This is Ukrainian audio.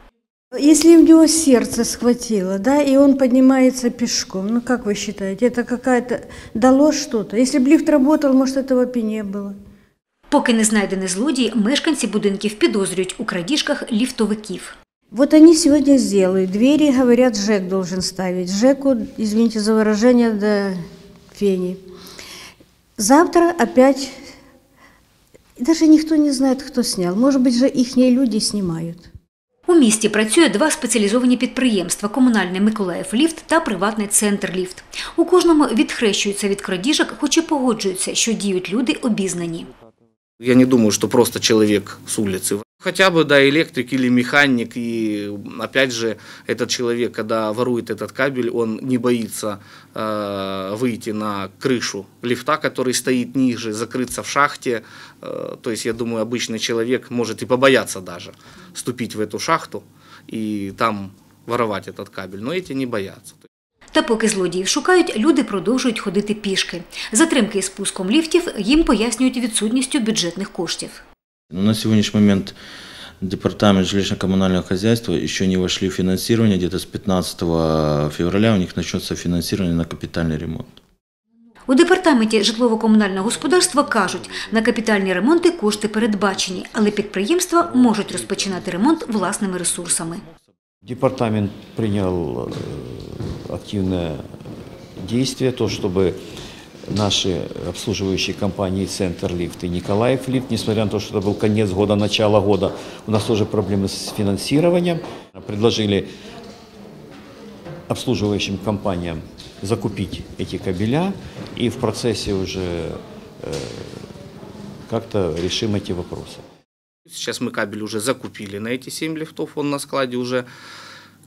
Если в нього серце схватило, да, и он піднімається пішком. ну як ви вважаєте? Це какая-то дало штота? Якщо б ліфт лифт работал, может, этого бы не було. Поки не знайдені злодії, мешканці будинків підозрюють у крадіжках ліфтовиків. Вот они сегодня сделают. Двери, говорят, Жек должен ставить. Жеку, извините за выражение, до фени. Завтра опять... Даже никто не знает, кто снял. Может быть, же их люди снимают. У місті працює два спеціалізовані підприємства комунальний Миколаїв Ліфт та приватний центр Ліфт. У кожному відхрещуються від крадіжок, хоч і погоджуються, що діють люди обізнані. Я не думаю, что просто человек с улицы. Хотя бы, да, электрик или механик. И опять же, этот человек, когда ворует этот кабель, он не боится э, выйти на крышу лифта, который стоит ниже, закрыться в шахте. Э, то есть, я думаю, обычный человек может и побояться даже ступить в эту шахту и там воровать этот кабель. Но эти не боятся. Та поки злодіїв шукають, люди продовжують ходити пішки. Затримки із спуском ліфтів їм пояснюють відсутністю бюджетних коштів. На сегодняшний момент департамент жилищно-коммунального хозяйства еще не вошли в финансирование. Где-то с 15 февраля у них начнется финансирование на капитальный ремонт. У департаменті житлово-комунального господарства кажуть, на капітальні ремонти кошти передбачені, але підприємства можуть розпочинати ремонт власними ресурсами. Департамент принял э, активное действие, то, чтобы наши обслуживающие компании «Центр лифт» и «Николаев лифт», несмотря на то, что это был конец года, начало года, у нас тоже проблемы с финансированием, предложили обслуживающим компаниям закупить эти кабеля, и в процессе уже э, как-то решим эти вопросы. Сейчас мы кабель уже закупили на эти 7 лифтов, он на складе уже